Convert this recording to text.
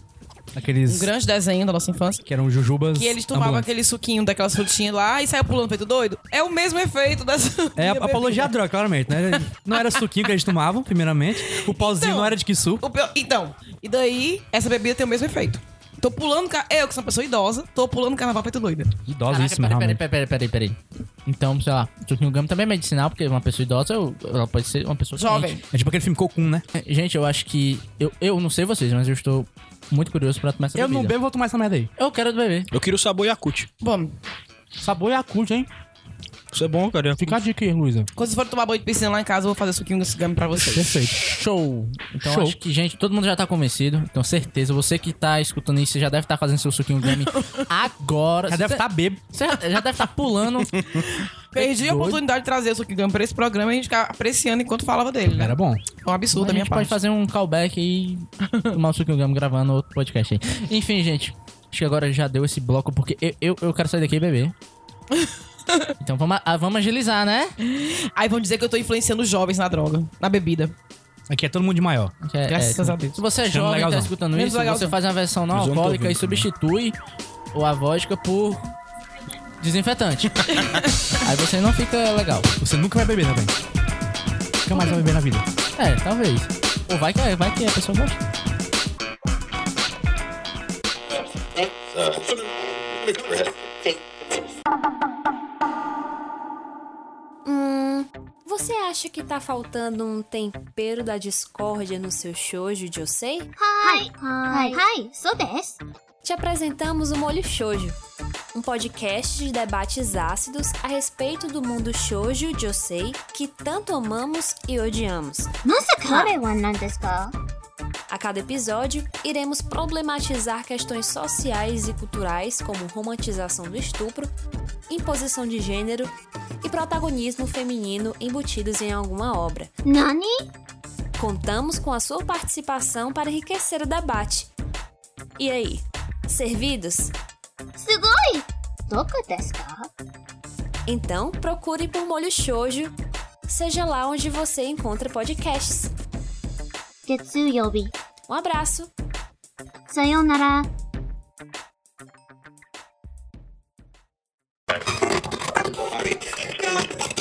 Aqueles Um grande desenho da nossa infância. que eram jujubas. Que eles tomavam ambulantes. aquele suquinho daquelas frutinhas lá e saiu pulando feito doido. É o mesmo efeito dessa. É minha a bebida. apologia à droga, claramente, né? Não era suquinho que eles tomavam, primeiramente. O pauzinho Então- não era de que suco. O pior- Então, e daí, essa bebida tem o mesmo efeito. Tô pulando. ca- Eu, que sou uma pessoa idosa, tô pulando carnaval feito doida. Idosa Caraca, isso, peraí, realmente. peraí, peraí, peraí, peraí. Então, sei lá, o suquinho gama também é medicinal, porque uma pessoa idosa, eu- ela pode ser uma pessoa Jovem. doente. É tipo aquele filme Cocum, né? Gente, eu acho que... Eu, eu não sei vocês, mas eu estou muito curioso pra tomar essa Eu bebida. não bebo, vou tomar essa merda aí. Eu quero beber. Eu queria o sabor Yakut. Bom, Sabor Yakult, hein? Isso é bom, cara. Yakult. Fica a dica aí, Luísa. quando vocês forem tomar banho de piscina lá em casa, eu vou fazer suquinho desse game pra vocês. Perfeito. Show! Então Show. acho que, gente, todo mundo já tá convencido. Então, certeza, você que tá escutando isso, você já deve estar fazendo seu suquinho game agora. tá- Já deve estar bebo. Você já, já deve estar pulando. Perdi a Doido. oportunidade de trazer o suquinho game pra esse programa e a gente ficar apreciando enquanto falava dele. Né? Era bom. É um absurdo a da minha gente pode parte. fazer um callback e tomar um suquinho game gravando outro podcast aí. Enfim, gente. Acho que agora já deu esse bloco, porque eu, eu, eu quero sair daqui e beber. Então vamos, ah, vamos agilizar, né? Aí vão dizer que eu tô influenciando os jovens na droga, na bebida. Aqui é todo mundo de maior. Que é- Graças é, a Deus. Se você é Achando jovem e tá legalzão. escutando Menos isso, legalzão. você faz uma versão não Mas eu não tô alcoólica né? e ouvindo também. substitui o a vodka por desinfetante. Aí você não fica legal. Você nunca vai beber, né, velho? Nunca mais vai beber na vida. É, talvez. Ou vai que, é, vai que a pessoa gosta. Hum, você acha que tá faltando um tempero da discórdia no seu shoujo josei? はい、はい、そうです。 Te apresentamos o Molho Shoujo, um podcast de debates ácidos a respeito do mundo shoujo josei que tanto amamos e odiamos. まさか彼は何ですか A cada episódio, iremos problematizar questões sociais e culturais como romantização do estupro, imposição de gênero e protagonismo feminino embutidos em alguma obra. 何 Contamos com a sua participação para enriquecer o debate. E aí, servidos? すごいどこですか Então procure por Molho Shoujo, seja lá onde você encontra podcasts. 月曜日。 Um abraço! さようなら。